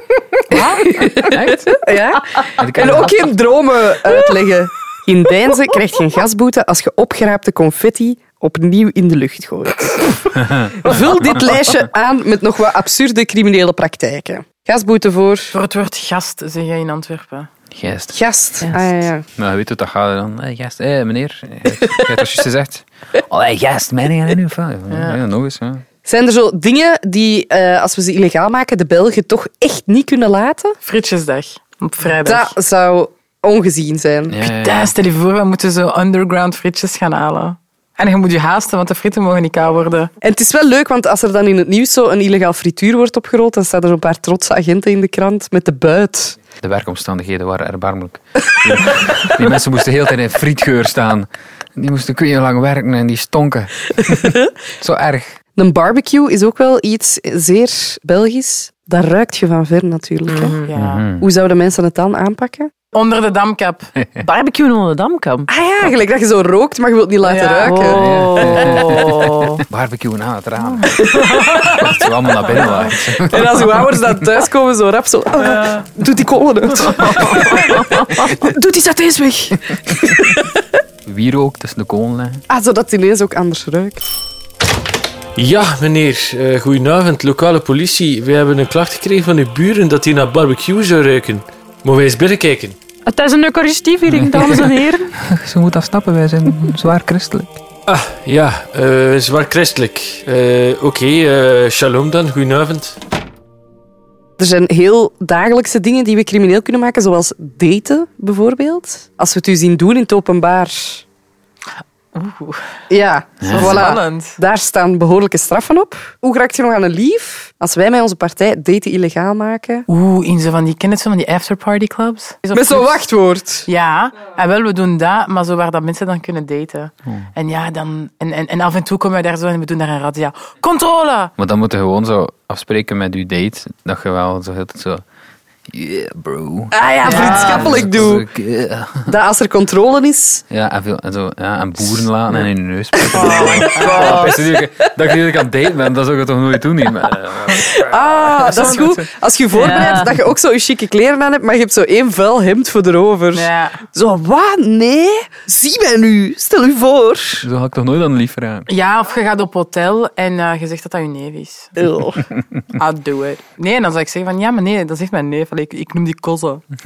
Ja? En ook geen dromen uitleggen. In Deinzen krijg je een gasboete als je opgeraapte confetti opnieuw in de lucht gooit. Vul dit lijstje aan met nog wat absurde criminele praktijken. Gasboete voor Voor het woord gast, zeg jij in Antwerpen. Gest. gast. Ah, ja, ja. Nou, je weet hoe dat gaat dan. Hey, gest. Hé, meneer. eh, Je hebt je hebt dat juist gezegd. Oh, eh, hey, gest. Mijn eigen nu. Ja, ja, nog eens. Ja. Zijn er zo dingen die, eh, als we ze illegaal maken, de Belgen toch echt niet kunnen laten? Frietjesdag, op vrijdag. Dat zou ongezien zijn. Ja, ja, ja. Daar, stel je voor, we moeten zo underground frietjes gaan halen. En je moet je haasten, want de frieten mogen niet koud worden. En het is wel leuk, want als er dan in het nieuws zo een illegaal frituur wordt opgerold, dan staan er een paar trotse agenten in de krant met de buit. De werkomstandigheden waren erbarmelijk. Die, die mensen moesten heel de tijd in frietgeur staan. Die moesten lang werken en die stonken. Zo erg. Een barbecue is ook wel iets zeer Belgisch. Daar ruikt je van ver natuurlijk. hè. Ja. Hoe zouden mensen het dan aanpakken? Onder de damkap. Barbecue onder de Damkamp. Ah ja, gelijk dat je zo rookt, maar je wilt het niet laten ruiken. Oh. Barbecue aan het raam. Dat ze allemaal naar binnen waren. En als uw ouders dan thuiskomen, zo rap zo... "Ah, Doe die kolen uit. Doe die satés weg. Wierook tussen de kolen leggen. Ah, zodat het ineens ook anders ruikt. Ja, meneer. eh goedenavond, lokale politie. We hebben een klacht gekregen van uw buren dat hij naar barbecue zou ruiken. Moeten wij eens binnenkijken? Het is een eucharistieviering, dames en heren. Ze moet dat snappen, wij zijn zwaar christelijk. Ah, ja, eh zwaar christelijk. Eh, Oké, eh, shalom dan, goedenavond. Er zijn heel dagelijkse dingen die we crimineel kunnen maken, zoals daten bijvoorbeeld. Als we het u zien doen in het openbaar. Ja, voilà. Spannend. Daar staan behoorlijke straffen op. Hoe raakt je nog aan een lief? Als wij met onze partij daten illegaal maken. Oeh, in zo van die, ken je het zo van die afterparty clubs? Met zo'n wachtwoord. Ja, en wel, we doen dat, maar zo waar dat mensen dan kunnen daten. En ja, dan, en, en, en af en toe komen we daar zo en we doen daar een razzia. Controle! Maar dan moet je gewoon zo afspreken met je date. Dat je wel zo heel de tijd zo... Yeah, bro. Ah ja, vriendschappelijk doe. Ja. Dat als er controle is. eh, Ja, en, veel, en, zo, ja, en boeren laten en in hun neus. Dat, is natuurlijk- dat ik natuurlijk aan het daten ben, dat zou ik toch nooit doen. Niet. Maar, eh, Ah, dat is goed. Als je je voorbereidt, Ja. dat je ook zo je chique kleren aan hebt, maar je hebt zo één vuil hemd voor erover. Ja. Zo, wat? Nee? Zie mij nu. Stel u voor. Zo had ik toch nooit aan lief vragen. Ja, of je gaat op hotel en eh, je zegt dat dat je neef is. Ew. I'll do it. Nee, dan zou ik zeggen van, ja, maar nee, dat zegt mijn neef. Allee, ik, ik noem die kozen.